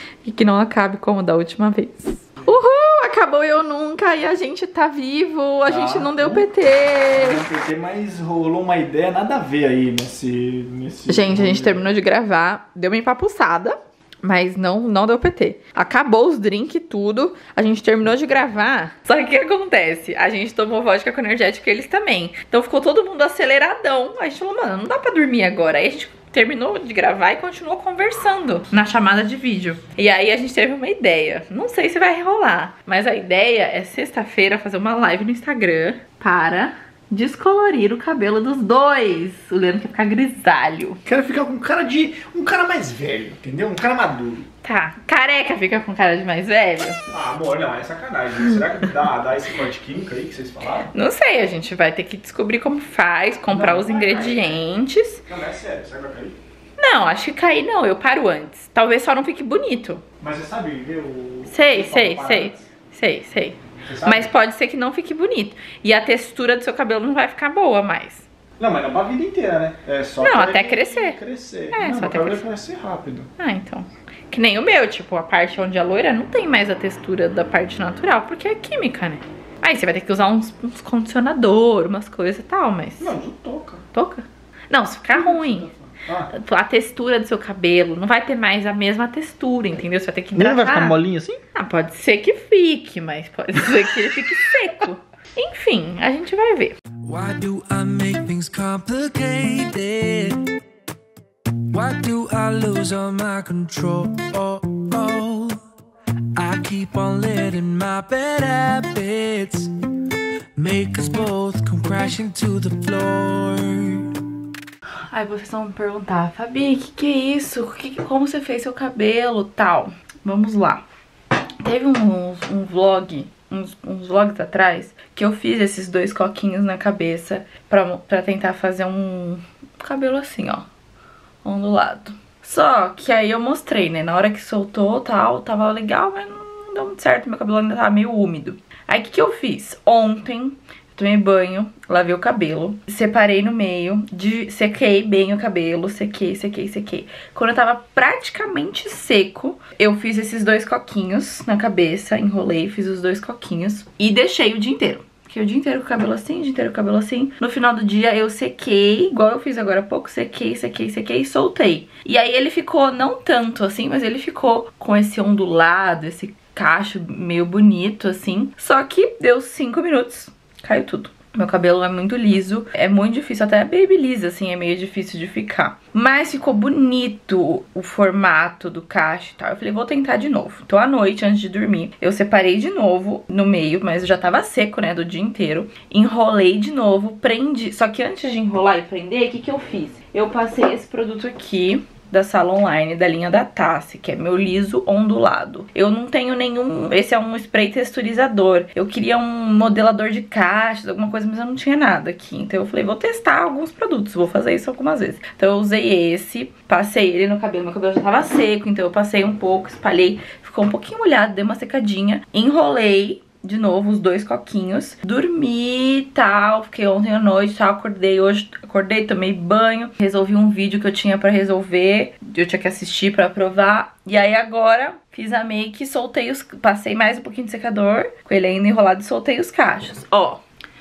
e que não acabe como da última vez. Uhul! Acabou Eu Nunca e a gente tá vivo, a Tá. gente não deu PT. PT, mas rolou uma ideia nada a ver aí nesse. nesse Gente, a gente terminou de gravar, deu uma empapuçada, mas não, não deu PT. Acabou os drinks e tudo, a gente terminou de gravar. Só que o que acontece? A gente tomou vodka com energético e eles também. Então ficou todo mundo aceleradão. A gente falou, mano, não dá pra dormir agora. Aí a gente terminou de gravar e continuou conversando na chamada de vídeo. E aí a gente teve uma ideia. Não sei se vai rolar, mas a ideia é sexta-feira fazer uma live no Instagram para descolorir o cabelo dos dois. O Leandro quer ficar grisalho. Quero ficar com cara de. um cara mais velho, entendeu? Um cara maduro. Tá, careca fica com cara de mais velho? Ah, amor, não, é sacanagem. Será que dá, dá esse corte químico aí que vocês falaram? Não sei, a gente vai ter que descobrir como faz, comprar Não, os não ingredientes. Não, é sério, será que vai cair? Não, acho que cair não, eu paro antes. Talvez só não fique bonito. Mas você sabe ver o. Sei, sei, sei. Sei, sei. Sabe? Mas pode ser que não fique bonito. E a textura do seu cabelo não vai ficar boa mais. Não, mas não pra vida inteira, né? É só Não, até crescer. crescer. É, não, só até crescer. crescer rápido. Ah, então. Que nem o meu, tipo, a parte onde é loira não tem mais a textura da parte natural, porque é química, né? Aí você vai ter que usar uns, uns condicionador, umas coisas e tal, mas. Não, não toca. Toca? Não, se ficar ruim. Ah, A textura do seu cabelo não vai ter mais a mesma textura, entendeu? Você vai ter que hidratar. nem vai ficar molinho assim? Ah, pode ser que fique, mas pode ser que ele fique seco. Enfim, a gente vai ver. Why do I make things complicated? Why do I lose all my control? I keep on letting my bad habits make us both come crashing to the floor. Aí vocês vão me perguntar, Fabi, o que, que é isso? Que, como você fez seu cabelo tal? Vamos lá. Teve um, um vlog, uns, uns vlogs atrás, que eu fiz esses dois coquinhos na cabeça pra, pra tentar fazer um cabelo assim, ó, ondulado. Só que aí eu mostrei, né, na hora que soltou tal, tava legal, mas não deu muito certo, meu cabelo ainda tava meio úmido. Aí o que, que eu fiz? Ontem tomei banho, lavei o cabelo, separei no meio, de, sequei bem o cabelo, sequei, sequei, sequei. Quando eu tava praticamente seco, eu fiz esses dois coquinhos na cabeça, enrolei, fiz os dois coquinhos e deixei o dia inteiro. Fiquei o dia inteiro com o cabelo assim, o dia inteiro com o cabelo assim. No final do dia eu sequei, igual eu fiz agora há pouco, sequei, sequei, sequei e soltei. E aí ele ficou, não tanto assim, mas ele ficou com esse ondulado, esse cacho meio bonito assim. Só que deu cinco minutos, caiu tudo. Meu cabelo é muito liso, é muito difícil, até babyliss, assim, é meio difícil de ficar. Mas ficou bonito o formato do cacho e tal. Eu falei, vou tentar de novo. Então, à noite, antes de dormir, eu separei de novo no meio, mas já tava seco, né, do dia inteiro. Enrolei de novo, prendi. Só que antes de enrolar e prender, o que que eu fiz? Eu passei esse produto aqui, da sala online da linha da Tassi, que é meu liso ondulado. Eu não tenho nenhum, esse é um spray texturizador. Eu queria um modelador de cachos, alguma coisa, mas eu não tinha nada aqui. Então eu falei, vou testar alguns produtos, vou fazer isso algumas vezes. Então eu usei esse, passei ele no cabelo, meu cabelo já tava seco, então eu passei um pouco, espalhei, ficou um pouquinho molhado, dei uma secadinha, enrolei de novo os dois coquinhos. Dormi e tal, fiquei ontem à noite tal, acordei hoje, acordei, tomei banho, resolvi um vídeo que eu tinha pra resolver, eu tinha que assistir pra aprovar. E aí agora fiz a make, soltei os, passei mais um pouquinho de secador, com ele ainda enrolado e soltei os cachos. Ó,